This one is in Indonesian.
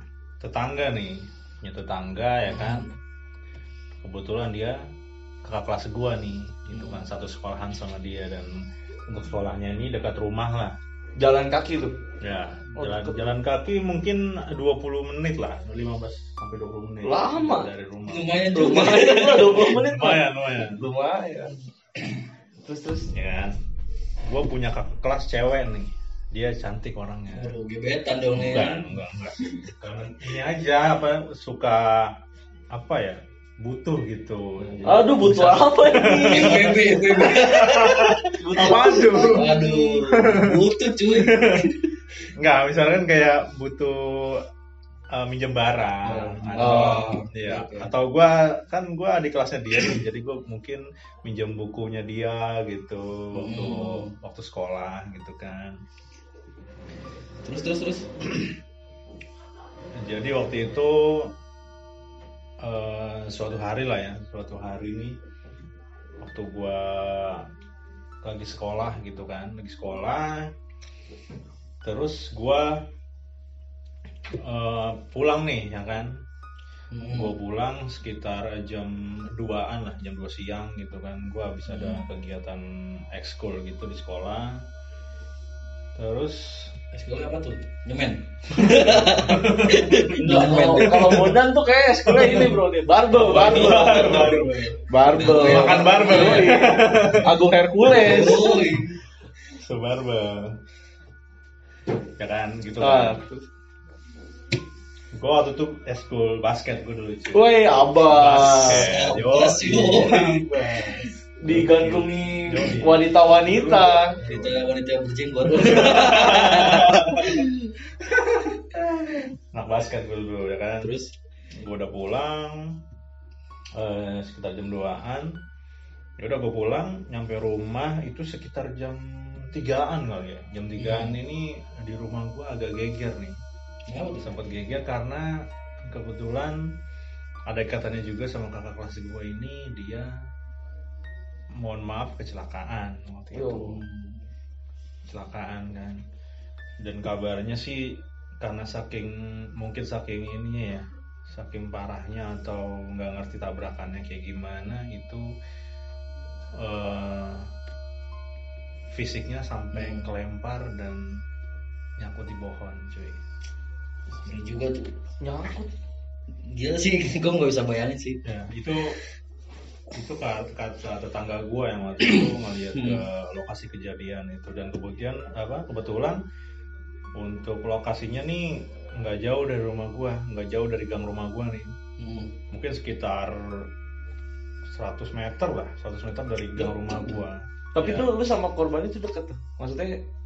tetangga nih punya tetangga ya kan kebetulan dia kakak kelas gue nih gitu kan satu sekolahan sama dia dan untuk sekolahnya ini dekat rumah lah Jalan kaki tuh. ya Oh, jalan deket. jalan kaki mungkin 20 menit lah 15 sampai 20 menit Lama. dari rumah Lumayan juga. Lumayan lah 20 menit. Pak. lumayan lumayan Lumayan. Terus terus. ya kan gue punya kakak kelas cewek nih dia cantik orangnya Aduh, gebetan dong nih. enggak enggak enggak ini aja apa suka apa ya butuh gitu Jadi Aduh butuh bisa- apa ini? FWB, FWB. Apaan tuh? Aduh, butuh cuy. enggak misalkan kayak butuh uh, minjem barang Oh. atau Oh, ya oke. atau gua kan gua di kelasnya dia nih jadi gua mungkin minjem bukunya dia gitu waktu Hmm. waktu sekolah gitu kan Terus terus terus. Jadi waktu itu eh, suatu hari lah ya, suatu hari ini waktu gua lagi sekolah gitu kan, lagi sekolah, terus gua eh, pulang nih ya kan, Hmm. gua pulang sekitar jam 2an lah, jam 2 siang gitu kan, gua habis ada Hmm. kegiatan ekskul gitu di sekolah, terus Sekolah apa tuh? Nyemen. Kalau kalau Bondan tuh kayak sekolah ini bro dia barbel, barbel, barbel. Makan barbel. Yoi. Agung Hercules. Oi. sebarbel ya kan gitu Ah, kan gue waktu itu eskul basket gue dulu cuy. Woi, abah. basket yo. Abas. Digandrungi wanita-wanita. Kita wanita yang berjenggot. anak basket gue dulu ya kan? Terus? Gue udah pulang eh, sekitar jam 2an ya udah gue pulang nyampe rumah itu sekitar jam tigaan kali ya. Jam tigaan ini di rumah gue agak geger nih tuh? sempat geger karena kebetulan ada katanya juga sama kakak kelas gue ini dia mohon maaf kecelakaan waktu itu Yo. kecelakaan kan dan kabarnya sih karena saking mungkin saking ininya ya saking parahnya atau nggak ngerti tabrakannya kayak gimana itu eh, fisiknya sampai Hmm. kelempar dan nyangkut di pohon cuy Ngeri juga tuh. Nyangkut. Gila sih gue nggak bisa bayangin sih. Ya itu itu kata, kata tetangga gue yang waktu itu ngeliat ke lokasi kejadian itu. Dan kemudian apa kebetulan untuk lokasinya nih nggak jauh dari rumah gue nggak jauh dari gang rumah gue nih. Hmm. mungkin sekitar 100 meter lah 100 meter dari gang rumah gue tapi Ya. tuh lu sama korban itu deket tuh. Maksudnya